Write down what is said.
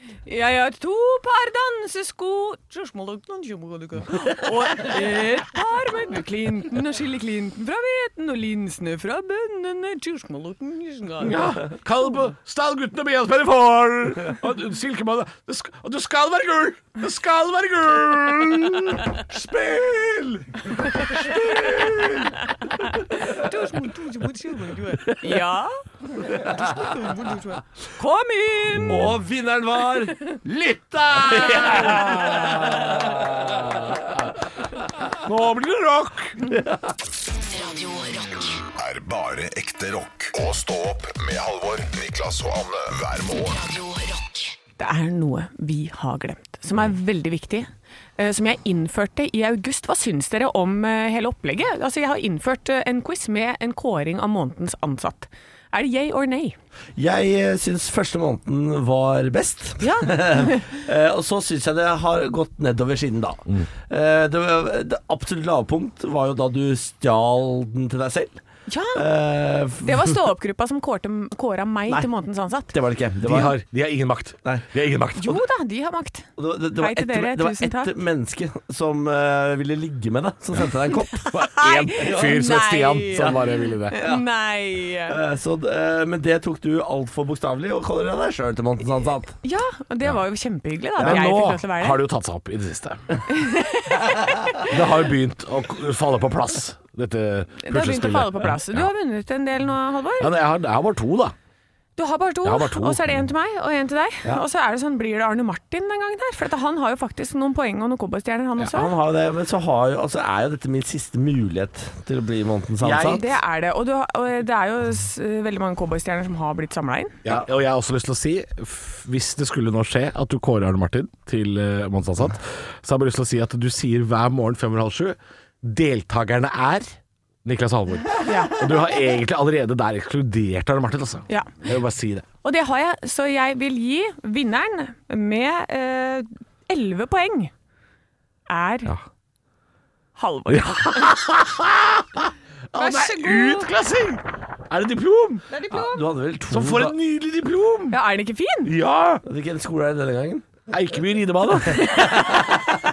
Jeg har to par dansesko Spørsmålet om kjømmekodukke. Og et par med klinten og skille klinten fra hveten og linsene fra bønnene Spørsmålet om kjømmekodukke. Ja, kall på stallguttene med hjelp for Og silkemannen det sk- Og det skal være gull! Det skal være gull! Spill! Ja? Kom inn! Og vinneren var Nå blir det rock! Radio Rock. er bare ekte rock. Og stå opp med Halvor, Niklas og Anne hver morgen. Radio Rock. Det er noe vi har glemt, som er veldig viktig. eh, Som jeg innførte i august. Hva syns dere om eh, hele opplegget? Altså, jeg har innført eh, en quiz med en kåring av månedens ansatt. Er det yay or nay? Jeg eh, syns første måneden var best. Ja. Eh, og så syns jeg det har gått nedover siden da. Eh, det, var- det absolutt lavpunkt var jo da du stjal den til deg selv. ja. Eh, f- Det var stå-opp-gruppa som kårte- kåra meg Nei. til månedens ansatt. det var det ikke. Det De var, har, de har ingen makt. Nei. De har ingen makt. Jo da, de har makt. og det, var- det, det var Hei til ett dere, det var tusen takk. ett menneske som eh, ville ligge med deg, som sendte deg en kopp. Det var én fyr som het Stian Nei. som bare ville det. Nei Eh, så, d- eh, men det tok du altfor bokstavelig, og kaller deg sjøl til månedens ansatt. Ja, og det var jo kjempehyggelig, da. at Men jeg nå fikk lov til å være der. har det jo tatt seg opp i det siste. Det har jo begynt å k- falle på plass, dette Det har begynt å falle på puslespillet. plass. Du har vunnet en del nå, Halvor. Ja, men jeg har, jeg har bare to, da. Du har bare to, Jeg har bare to. og så er det én til meg og én til deg. Og så er det sånn, blir det Arne Martin den gangen her? For at han har jo faktisk noen poeng og noen cowboystjerner, han også. Han har jo det, men så har jo, altså, er jo dette min siste mulighet til å bli månedens ansatt. Det er det. Og, du, har- og det er jo s veldig mange cowboystjerner som har blitt samla inn. Ja, og jeg har også lyst til å si, f- hvis det skulle nå skje at du kårer Arne Martin til uh, månedsansatt, så har jeg bare lyst til å si at du sier hver morgen fem over halv sju Deltakerne er Niklas Halvor. Ja. Og du har egentlig allerede der ekskludert Arne Martin, altså. Ja. Jeg vil bare si det. Og det har jeg, så jeg vil gi vinneren med eh, elleve poeng er Halvor. Vær så god. Utklassing! Er det diplom? Det er diplom. Du hadde vel to Som får da- et nydelig diplom! Ja, er den ikke fin? Ja! Hvilken skole er det denne gangen? Eikeby ridebane.